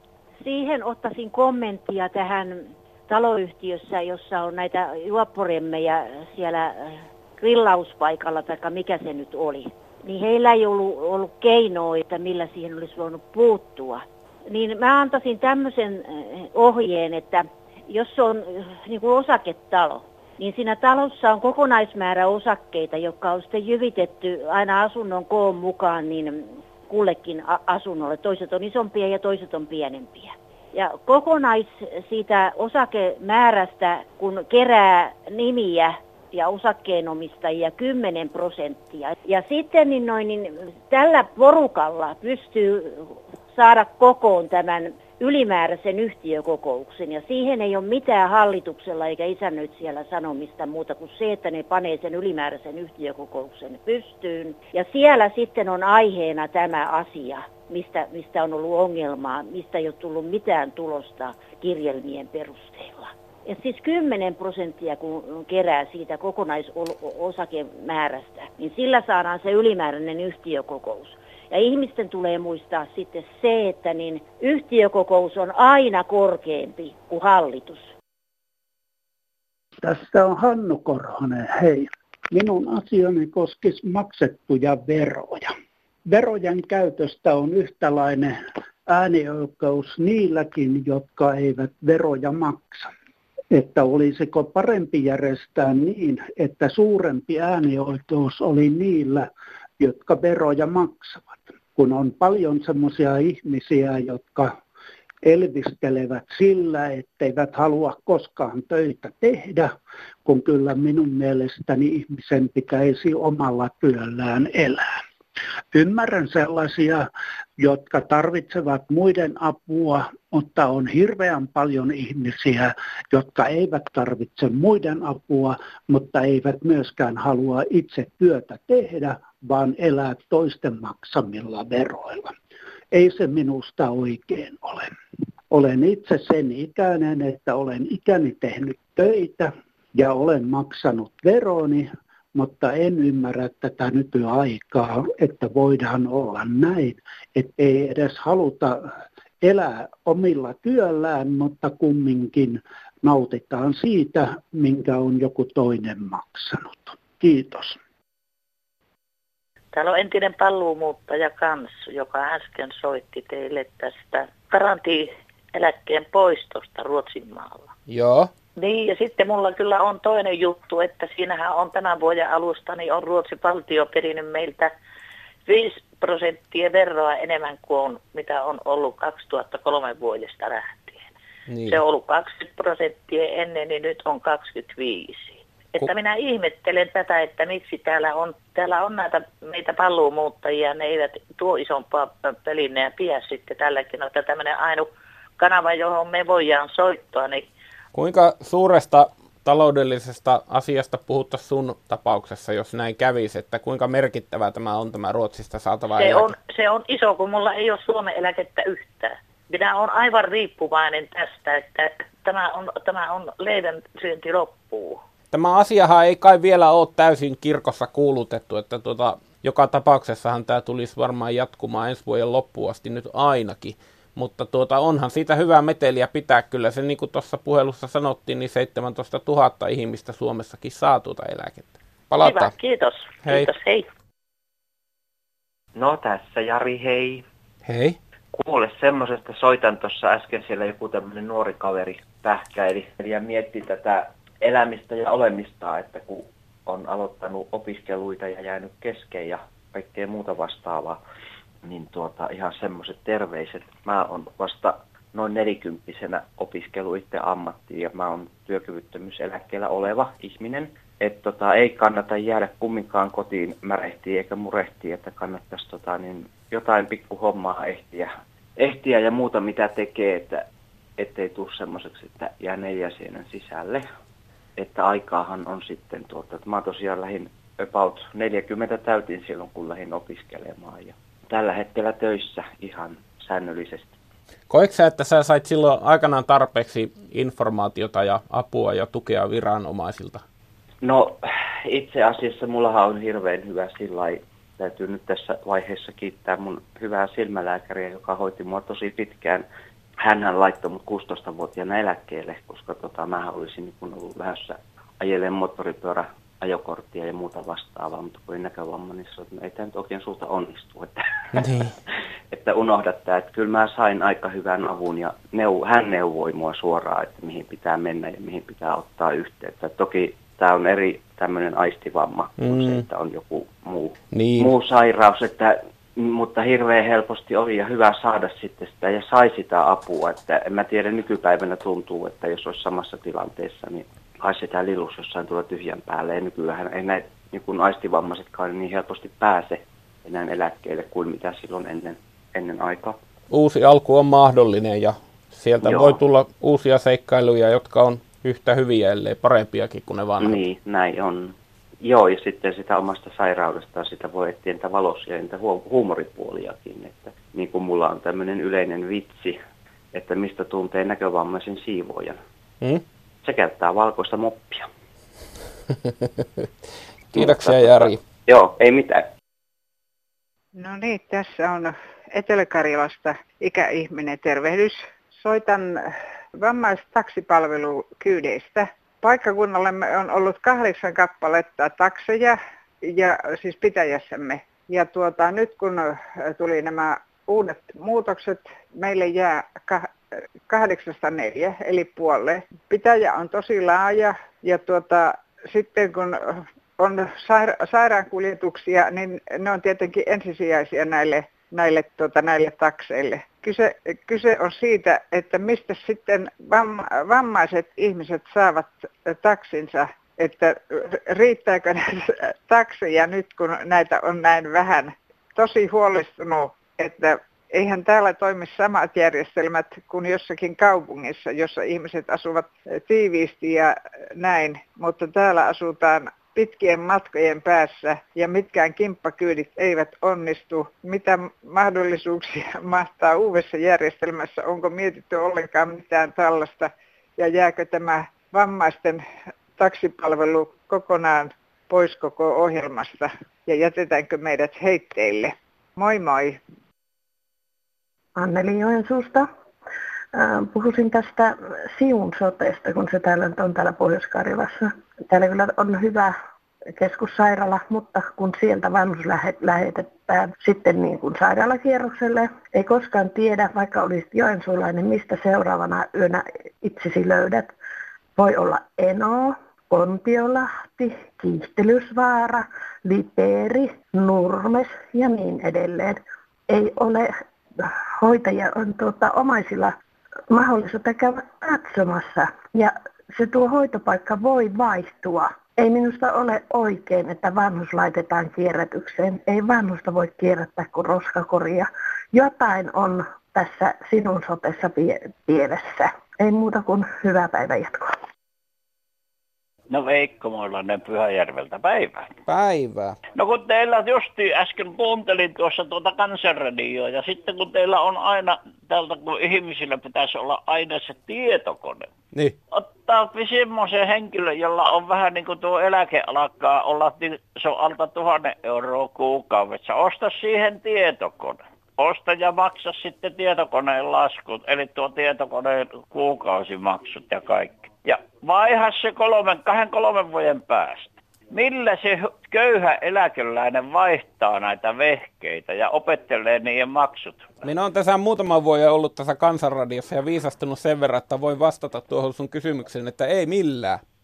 Siihen ottaisin kommenttia tähän taloyhtiössä, jossa on näitä juopporemmeja siellä äh, grillauspaikalla, tai mikä se nyt oli. Niin heillä ei ollut, ollut keinoa, että millä siihen olisi voinut puuttua. Niin mä antaisin tämmöisen äh, ohjeen, että jos on äh, niin kuin osaketalo, niin siinä talossa on kokonaismäärä osakkeita, jotka on sitten jyvitetty aina asunnon koon mukaan niin kullekin asunnolle. Toiset on isompia ja toiset on pienempiä. Ja kokonais siitä osakemäärästä, kun kerää nimiä ja osakkeenomistajia 10 prosenttia. Ja sitten niin noin, niin tällä porukalla pystyy saada kokoon tämän ylimääräisen yhtiökokouksen ja siihen ei ole mitään hallituksella eikä isännöitsijällä sanomista muuta kuin se, että ne panee sen ylimääräisen yhtiökokouksen pystyyn. Ja siellä sitten on aiheena tämä asia, mistä, mistä on ollut ongelmaa, mistä ei ole tullut mitään tulosta kirjelmien perusteella. Ja siis 10 prosenttia kun kerää siitä kokonaisosakemäärästä, niin sillä saadaan se ylimääräinen yhtiökokous. Ja ihmisten tulee muistaa sitten se, että niin yhtiökokous on aina korkeampi kuin hallitus. Tässä on Hannu Korhonen, hei. Minun asiani koskisi maksettuja veroja. Verojen käytöstä on yhtälainen äänioikeus niilläkin, jotka eivät veroja maksa. Että olisiko parempi järjestää niin, että suurempi äänioikeus oli niillä, jotka veroja maksavat. Kun on paljon semmoisia ihmisiä, jotka elvistelevät sillä, etteivät halua koskaan töitä tehdä, kun kyllä minun mielestäni ihmisen pitäisi omalla työllään elää. Ymmärrän sellaisia, jotka tarvitsevat muiden apua, mutta on hirveän paljon ihmisiä, jotka eivät tarvitse muiden apua, mutta eivät myöskään halua itse työtä tehdä, vaan elää toisten maksamilla veroilla. Ei se minusta oikein ole. Olen itse sen ikäinen, että olen ikäni tehnyt töitä ja olen maksanut veroni, mutta en ymmärrä tätä nykyaikaa, että voidaan olla näin, että ei edes haluta elää omilla työllään, mutta kumminkin nautitaan siitä, minkä on joku toinen maksanut. Kiitos. Täällä on entinen palluumuuttaja kans, joka äsken soitti teille tästä garantieläkkeen poistosta Ruotsin maalla. Joo. Niin, ja sitten mulla kyllä on toinen juttu, että siinähän on tämän vuoden alusta, niin on Ruotsin valtio perinyt meiltä 5 prosenttia verroa enemmän kuin on, mitä on ollut 2003 vuodesta lähtien. Niin. Se on ollut 20 prosenttia ennen, niin nyt on 25. Että minä ihmettelen tätä, että miksi täällä on, täällä on näitä meitä palluumuuttajia, ne eivät tuo isompaa pelineä pidä sitten tälläkin, että tämmöinen ainoa kanava, johon me voidaan soittaa, niin Kuinka suuresta taloudellisesta asiasta puhuttaisiin sun tapauksessa, jos näin kävisi, että kuinka merkittävä tämä on tämä Ruotsista saatava se eläke? on, se on iso, kun mulla ei ole Suomen eläkettä yhtään. Minä olen aivan riippuvainen tästä, että tämä on, tämä on leivän syönti loppuu. Tämä asiahan ei kai vielä ole täysin kirkossa kuulutettu, että tuota, joka tapauksessahan tämä tulisi varmaan jatkumaan ensi vuoden loppuun asti nyt ainakin. Mutta tuota, onhan siitä hyvää meteliä pitää kyllä. Se niin kuin tuossa puhelussa sanottiin, niin 17 000 ihmistä Suomessakin saa tuota eläkettä. Palataan. Hyvä, kiitos. Hei. Kiitos, hei. No tässä Jari, hei. Hei. Kuule semmoisesta, soitan tuossa äsken siellä joku tämmöinen nuori kaveri pähkäili ja mietti tätä elämistä ja olemista, että kun on aloittanut opiskeluita ja jäänyt kesken ja kaikkea muuta vastaavaa, niin tuota, ihan semmoiset terveiset. Mä oon vasta noin nelikymppisenä opiskellut itse ammattiin ja mä oon työkyvyttömyyseläkkeellä oleva ihminen. Että tota, ei kannata jäädä kumminkaan kotiin märehtiin eikä murehtiin, että kannattaisi tota, niin jotain pikkuhommaa ehtiä, ehtiä ja muuta mitä tekee, että ettei tule semmoiseksi, että jää neljäsienen sisälle. Että aikaahan on sitten, tuota, että mä tosiaan lähdin about 40 täytin silloin, kun lähdin opiskelemaan. Ja tällä hetkellä töissä ihan säännöllisesti. Koetko sä, että sä sait silloin aikanaan tarpeeksi informaatiota ja apua ja tukea viranomaisilta? No itse asiassa mullahan on hirveän hyvä sillä täytyy nyt tässä vaiheessa kiittää mun hyvää silmälääkäriä, joka hoiti mua tosi pitkään. Hänhän laittoi mut 16-vuotiaana eläkkeelle, koska tota, mä olisin niin ollut lähdössä ajeleen moottoripyörä ajokorttia ja muuta vastaavaa, mutta kun ei näkövamma, niin se, ei tämä nyt oikein sulta onnistu. Että, niin. että unohda tämä, että kyllä mä sain aika hyvän avun ja neu, hän neuvoi mua suoraan, että mihin pitää mennä ja mihin pitää ottaa yhteyttä. Toki tämä on eri tämmöinen aistivamma kuin mm. se, että on joku muu, niin. muu sairaus, että, mutta hirveän helposti oli ja hyvä saada sitten sitä ja sai sitä apua. Että en mä tiedä, nykypäivänä tuntuu, että jos olisi samassa tilanteessa, niin kai sitä lilus jossain tuolla tyhjän päälle. Ja nykyään ei näitä niin kuin aistivammaisetkaan niin helposti pääse enää eläkkeelle kuin mitä silloin ennen, ennen aikaa. Uusi alku on mahdollinen ja sieltä Joo. voi tulla uusia seikkailuja, jotka on yhtä hyviä, ellei parempiakin kuin ne vanhat. Niin, näin on. Joo, ja sitten sitä omasta sairaudesta sitä voi etsiä niitä valossa ja niitä huumoripuoliakin. Että, niin kuin mulla on tämmöinen yleinen vitsi, että mistä tuntee näkövammaisen siivoojan. Hmm? Se käyttää valkoista moppia. Kiitoksia Mutta, Jari. Joo, ei mitään. No niin, tässä on Etelä-Karjalasta ikäihminen tervehdys. Soitan vammaistaksipalvelukyydeistä. Paikkakunnallemme on ollut kahdeksan kappaletta takseja, ja siis pitäjässämme. Ja tuota, nyt kun tuli nämä uudet muutokset, meille jää ka- kahdeksasta neljä, eli puolle. Pitäjä on tosi laaja, ja tuota, sitten kun on saira- sairaankuljetuksia, niin ne on tietenkin ensisijaisia näille, näille, tuota, näille takseille. Kyse, kyse on siitä, että mistä sitten vamma, vammaiset ihmiset saavat taksinsa, että riittääkö näitä takseja nyt, kun näitä on näin vähän. tosi huolestunut, että eihän täällä toimi samat järjestelmät kuin jossakin kaupungissa, jossa ihmiset asuvat tiiviisti ja näin, mutta täällä asutaan pitkien matkojen päässä ja mitkään kimppakyydit eivät onnistu. Mitä mahdollisuuksia mahtaa uudessa järjestelmässä? Onko mietitty ollenkaan mitään tällaista ja jääkö tämä vammaisten taksipalvelu kokonaan pois koko ohjelmasta ja jätetäänkö meidät heitteille? Moi moi! Anneli Joensuusta. Puhuisin tästä Siun sotesta, kun se täällä on täällä Pohjois-Karjalassa. Täällä kyllä on hyvä keskussairaala, mutta kun sieltä vanhus lähetetään sitten niin kuin sairaalakierrokselle, ei koskaan tiedä, vaikka olisit joensuulainen, mistä seuraavana yönä itsesi löydät. Voi olla Eno, Kontiolahti, Kiihtelysvaara, Viperi, Nurmes ja niin edelleen. Ei ole hoitaja on tuota, omaisilla mahdollisuutta käydä katsomassa ja se tuo hoitopaikka voi vaihtua. Ei minusta ole oikein, että vanhus laitetaan kierrätykseen. Ei vanhusta voi kierrättää kuin roskakoria. Jotain on tässä sinun sotessa pielessä. Ei muuta kuin hyvää päivänjatkoa. No Veikko Moilanen Pyhäjärveltä, päivää. Päivää. No kun teillä justi äsken kuuntelin tuossa tuota kansanradioa ja sitten kun teillä on aina, tältä kun ihmisillä pitäisi olla aina se tietokone. Niin. Ottaa semmoisen henkilön, jolla on vähän niin kuin tuo eläke alkaa olla, niin se on alta tuhannen euroa kuukaudessa. Osta siihen tietokone. Osta ja maksa sitten tietokoneen laskut, eli tuo tietokoneen kuukausimaksut ja kaikki. Ja vaiha se kolmen, kahden kolmen vuoden päästä. Millä se köyhä eläkeläinen vaihtaa näitä vehkeitä ja opettelee niiden maksut? Minä olen tässä muutaman vuoden ollut tässä kansanradiossa ja viisastunut sen verran, että voin vastata tuohon sun kysymykseen, että ei millään.